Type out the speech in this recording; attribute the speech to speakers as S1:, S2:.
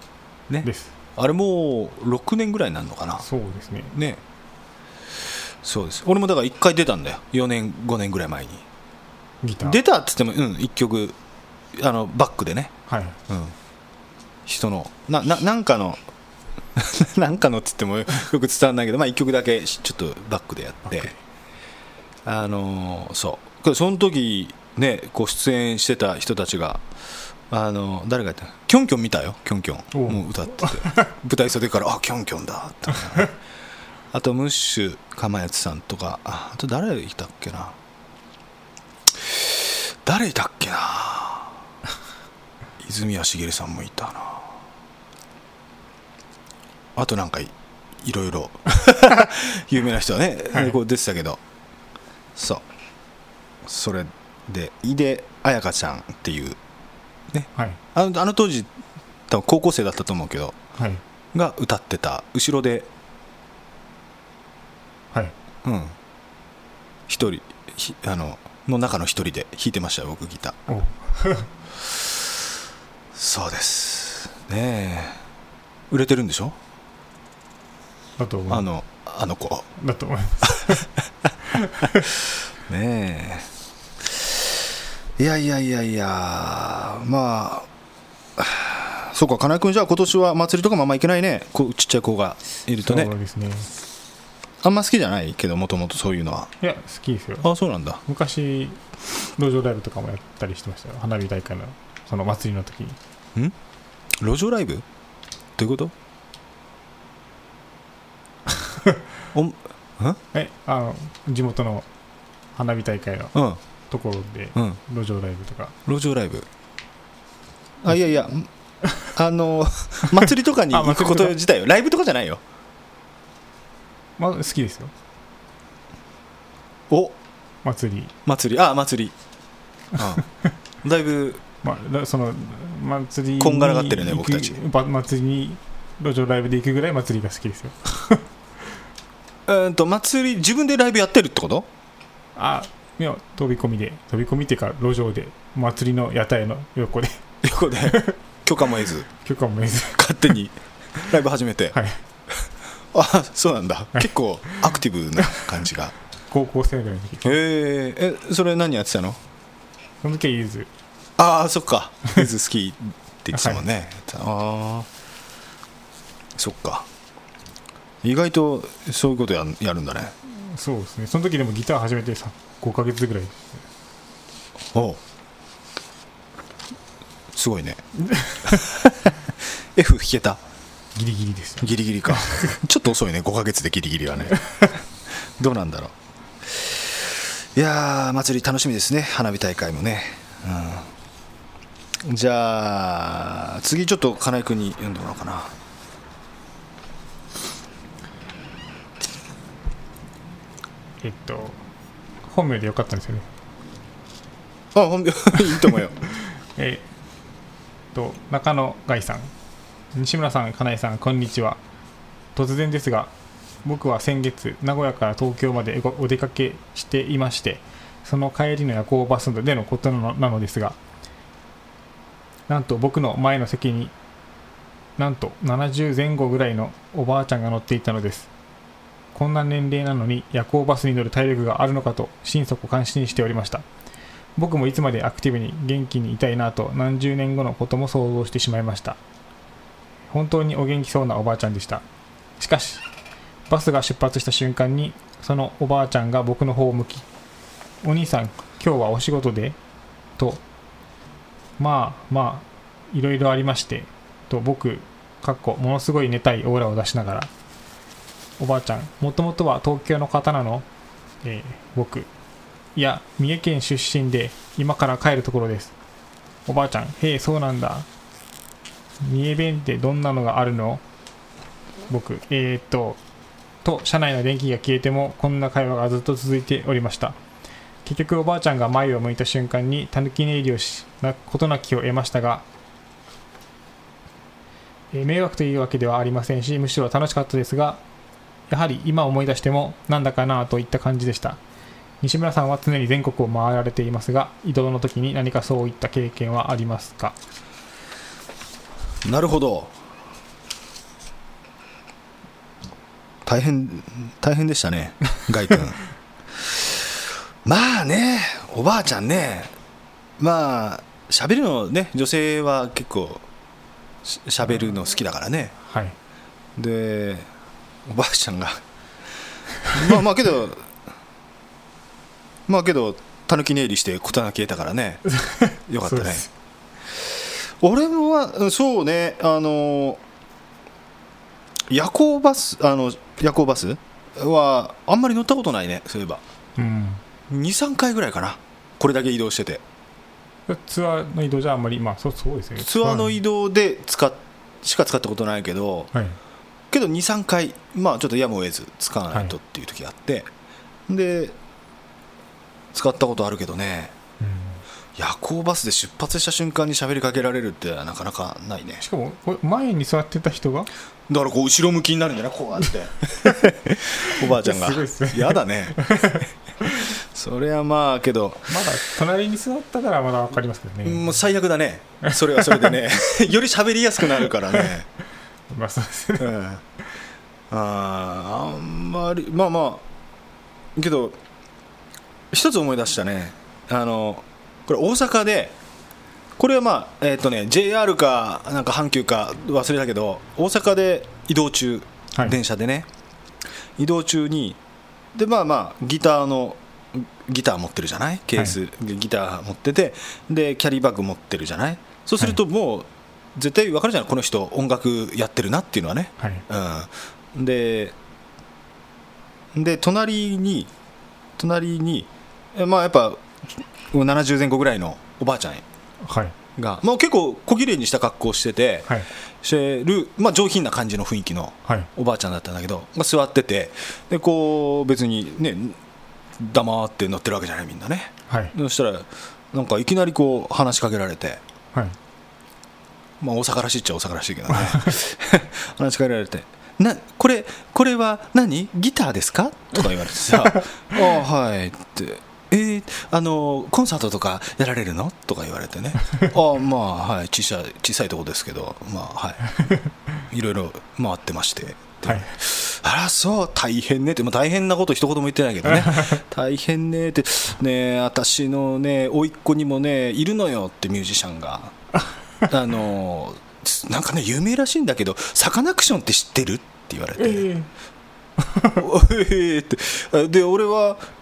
S1: ね
S2: です
S1: あれもう6年ぐらいになるのかな
S2: そうですね
S1: ねそうです俺もだから1回出たんだよ4年5年ぐらい前に
S2: ギター
S1: 出たっつってもうん1曲あのバックでね、
S2: はい
S1: うん、人のなななんかの なんかのっつってもよく伝わらないけど、まあ、1曲だけしちょっとバックでやってあのーそうこれその時ねこう出演してた人たちがあのー誰がやったキョンキョン見たよキョンキョン
S2: おう
S1: もう歌って て舞台袖からあキョンキョンだってあとムッシュかまやつさんとかああと誰いたっけな誰いたっけな泉谷しげるさんもいたなあとなんかいいろい ろ有名な人はね、
S2: はい
S1: こう出てたけどそうそれで井出彩香ちゃんっていう
S2: はい
S1: あのあの当時多分高校生だったと思うけど
S2: はい
S1: が歌ってた後ろで
S2: はい
S1: うん一人ひあのの中の一人で弾いてましたよ僕ギター
S2: お
S1: そうですねえ売れてるんでしょ、
S2: だと思い
S1: あ
S2: ま
S1: のあの子
S2: すだと思います
S1: ねえいやいやいやいやまあそうか金井君じゃあ今年は祭りとかもあんま行けないねこうちっちゃい子がいるとね
S2: そうですね
S1: あんま好きじゃないけどもともとそういうのはい
S2: や好きですよ
S1: あそうなんだ
S2: 昔路上ライブとかもやったりしてましたよ花火大会のその祭りの時に
S1: 路上ライブどういうこと おん
S2: えあの地元の花火大会の
S1: うん
S2: ところで
S1: うん
S2: 路上ライブとか
S1: 路上ライブあいやいやんあの 祭りとかに
S2: あ
S1: 行
S2: 祭りと
S1: く
S2: か
S1: こと自体よライブとかじゃないよ
S2: まあ好きですよ
S1: お
S2: 祭り
S1: 祭りあ祭り、うん、だいぶ
S2: まあらその祭りに
S1: こんがらがってるね
S2: 行
S1: 僕
S2: く
S1: たち
S2: ば祭りに路上ライブで行くぐらい祭りが好きですよ
S1: うーんと祭り自分でライブやってるってこと
S2: あいや飛び込みで飛び込みっていうか路上で祭りの屋台の横で
S1: 横で許可も得ず
S2: 許可も得ず
S1: 勝手にライブ始めて、
S2: はい
S1: あそうなんだ結構アクティブな感じ が
S2: 高校生ぐらいの時
S1: へーえそれ何やってたの
S2: その時はゆず
S1: ああそっかゆず好きって言ってたもんね、ああそっか意外とそういうことやんやるんだね
S2: そうですねその時でもギター始めてさ5ヶ月ぐらい
S1: おうすごい ね F 弾けた
S2: ギリギリですよ
S1: ギリギリかちょっと遅いね5ヶ月でギリギリはねどうなんだろういやー祭り楽しみですね花火大会もね、うん、じゃあ次ちょっと金井君に読んでもらおうかな
S2: えっと本名でよかったんですよね
S1: あ本名 いいと思うよ
S2: えーっと中野外さん西村さん金井さんこんにちは突然ですが僕は先月名古屋から東京までおお出かけしていましてその帰りの夜行バスでのことなのなのですがなんと僕の前の席になんと70前後ぐらいのおばあちゃんが乗っていたのですこんな年齢なのに夜行バスに乗る体力があるのかと心底感心しておりました僕もいつまでアクティブに元気にいたいなと何十年後のことも想像してしまいました本当にお元気そうなおばあちゃんでしたしかしバスが出発した瞬間にそのおばあちゃんが僕の方を向き「お兄さん今日はお仕事で?」と「まあまあいろいろありまして」と僕かっこものすごい寝たいオーラを出しながらおばあちゃんもともとは東京の方なの、えー僕いや三重県出身で今から帰るところですおばあちゃんへえそうなんだ三重弁ってどんなのがあるの僕えー、っとと車内の電気が消えてもこんな会話がずっと続いておりました結局おばあちゃんが前を向いた瞬間にたぬき寝入りをしなことなきを得ましたがえー迷惑というわけではありませんしむしろ楽しかったですがやはり今思い出してもなんだかなぁといった感じでした西村さんは常に全国を回られていますが移動の時に何かそういった経験はありますか
S1: なるほど大変大変でしたねガイ君 まあねおばあちゃんねまあ喋るのね女性は結構し喋るの好きだからね
S2: はい
S1: でおばあちゃんがまあまあけどまあけどたぬき寝入りして事なき得たからねよかった
S2: そうで
S1: ね
S2: す
S1: 俺はうんそうねあの夜行バスあの夜行バスはあんまり乗ったことないねそういえば
S2: うん
S1: 23回ぐらいかなこれだけ移動してて
S2: ツアーの移動じゃあんまりまあそうそうですよね
S1: ツアーの移動で使っしか使ったことないけど
S2: はい
S1: けど23回まあちょっとやむを得ず使わないとっていう時があって、で使ったことあるけどね
S2: うん
S1: 夜行バスで出発した瞬間に喋りかけられるってなかなかないね
S2: しかもこれ前に座ってた人が
S1: だからこう後ろ向きになるんじゃないこうやって おばあちゃんが
S2: すごいっすね
S1: やだねそれはまあけど
S2: まだ隣に座ったからまだ分かりますけどね、
S1: もう最悪だねそれはそれで ねより喋りやすくなるからね
S2: まあそうですね
S1: うんあーあんまりまあまあけど一つ思い出したねあのこれ大阪でこれはまあえっ、とね JR かなんか阪急か忘れたけど大阪で移動中、
S2: はい
S1: 電車でね移動中にでまあまあギターのギター持ってるじゃないケース、ギター持っててでキャリーバッグ持ってるじゃないそうするともう絶対分かるじゃないこの人音楽やってるなっていうのはね
S2: はい
S1: うん、でで隣に隣にえまあやっぱ70前後ぐらいのおばあちゃん
S2: はい
S1: が、まあ、結構小綺麗にした格好をしてて、
S2: はい
S1: してる、まあ、上品な感じの雰囲気の
S2: はい
S1: おばあちゃんだったんだけど、まあ、座っててでこう別にね黙って乗ってるわけじゃないみんなね
S2: はい
S1: そしたらなんかいきなりこう話しかけられて
S2: はい
S1: まあ、大阪らしいっちゃ大阪らしいけどね 話しかけられて「なこれこれは何ギターですか?」とか言われてさ「ああはい」って「えーあのコンサートとかやられるの?」とか言われてね「ああまあはい小さい小さいとこですけどまあはいいろいろ回ってまして」
S2: はい
S1: あら、そう、大変ねって、まあ、大変なこと一言も言ってないけど ね、大変ねって、ねえ私のね、甥っ子にもね、いるのよってミュージシャン が、あの、なんかね、有名らしいんだけど、サカナクションって知ってるって言われて、
S2: え
S1: おえーってあで、俺は、